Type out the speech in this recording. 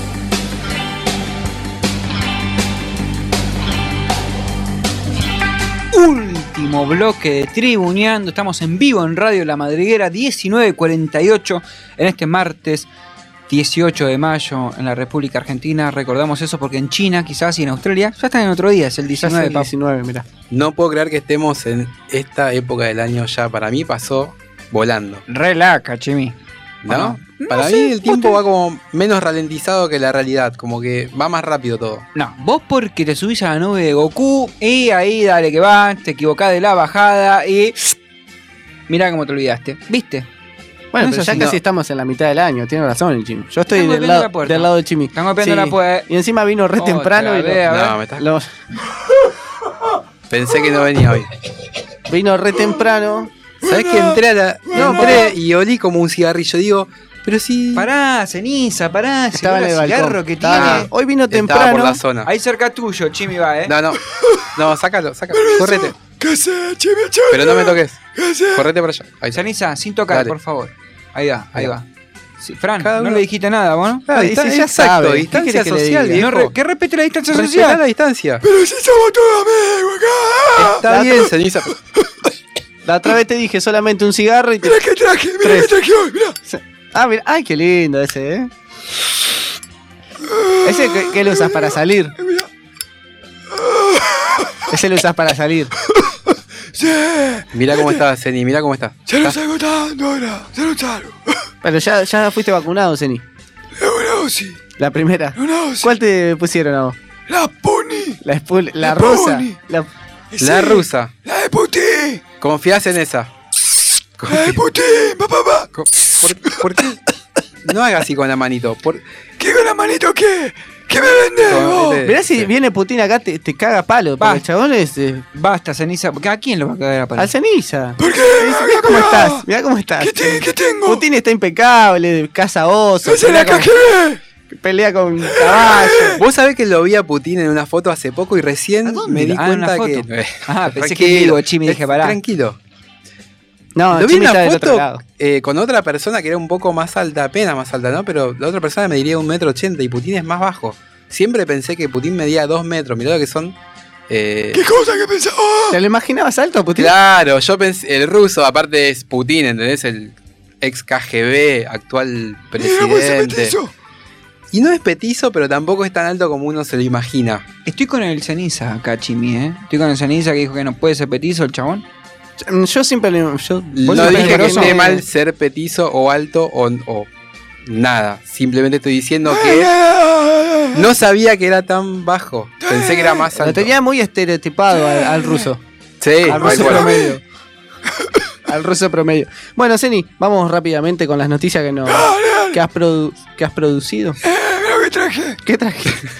Último bloque de Tribuneando. Estamos en vivo en Radio La Madriguera 1948 en este martes 18 de mayo en la República Argentina. Recordamos eso porque en China quizás y en Australia ya están en otro día, es el 19. el papu. 19, mirá. No puedo creer que estemos en esta época del año ya. Para mí pasó volando. Relaca, Chimi. ¿No? ¿O no? Para No mí sé, el vos tiempo te- va como menos ralentizado que la realidad, como que va más rápido todo. No, vos porque te subís a la nube de Goku y ahí dale que va, te equivocás de la bajada y. Mirá cómo te olvidaste. ¿Viste? Bueno, No pero es ya así. casi No. estamos en la mitad del año, tiene razón el Chimi. Yo estoy Están del golpeando lado, la puerta. del lado del Chimi. Están golpeando la puerta. Y encima vino re Otra temprano y lo- vez, a ver. No, me lo- Pensé que no venía hoy. vino re temprano. ¿Sabés que entré a la. No, entré y olí como un cigarrillo. Digo, pero sí. Pará, ceniza, pará. si Estaba olor en el a balcón. cigarro que Estaba- tiene. Hoy vino Estaba temprano. por la zona. Ahí cerca tuyo, Chimi va, eh. No, no. No, sácalo, sácalo. Correte. Pero no me toques. Correte para allá. Ahí está. Ceniza, sin tocar, Dale. por favor. Ahí va, ahí Ahí va. Sí, Fran, Cada no uno- le dijiste nada, ¿vos no? Claro, distancia- él exacto, sabe. ¿Qué distancia querés que le social, diga? No viejo. re- que respete la distancia Respetá social. la distancia. Pero si somos todos Está bien, ceniza. La otra vez te dije solamente un cigarro y te. Mira que traje, mira que traje hoy, Ah, mira, ay, qué lindo ese, eh. Ese que, que lo usas para salir. Ese lo usas para salir. Mirá cómo estás, Ceni, mirá cómo estás. Estás- salgo tanto ahora, ya no salgo. Pero ya, ya fuiste vacunado, Zeni. Una UCI, La primera. una UCI. ¿Cuál te pusieron a vos? La pony, La, espul- la La rusa. Pony. La, La rusa. la de Putin, Confías en esa. la de Putin, papá, papá. Co- ¿Por, por qué? No hagas así con la manito. Por, ¿Qué con la manito qué? ¿Qué me vendés Con- vos? este- Mirá si viene Putin acá, te, te caga palo. Porque el chabón es. eh, Basta, ceniza. porque ¿A quién lo va a cagar a palo? al ceniza. ¿Por qué? Mirá cómo estás. Mirá cómo estás. ¿Qué, te- qué tengo? Putin está impecable, caza oso. ¡Es en la KGB! pelea con caballo. Vos sabés que lo vi a Putin en una foto hace poco y recién me di Ah, ¿en una cuenta foto? que. Ah, pensé que Tranquilo. digo, Chimi, dije, pará. Tranquilo. No, lo vi en Chimi está una del otro foto lado. eh, con otra persona que era un poco más alta, apenas más alta, ¿no? Pero la otra persona me diría un metro ochenta y Putin es más bajo. Siempre pensé que Putin medía dos metros. Mirá lo que son. eh, ¿Qué cosa que pensaba? ¿Te lo imaginabas alto, Putin? Claro, yo pensé, el ruso aparte es Putin, ¿entendés? El ex KGB, actual ¿Cómo Ah, se mete presidente. eso? Y no es petizo, pero tampoco es tan alto como uno se lo imagina. Estoy con el ceniza acá, Chimi, eh. Estoy con el ceniza que dijo que no puede ser petizo el chabón. Yo- Yo siempre le. Yo, ¿Vos No sos dije que peligroso? esté mal ser petizo o alto o, o nada. Simplemente estoy diciendo Ay, que ay, ay, ay. no sabía que era tan bajo. Pensé que era más lo alto. tenía muy estereotipado al, al ruso. Sí, al tal ruso cual. promedio. al ruso promedio. Bueno, Zeni, vamos rápidamente con las noticias que nos. Que has, produ- que has producido. Eh, Mirá lo que traje. ¿Qué traje?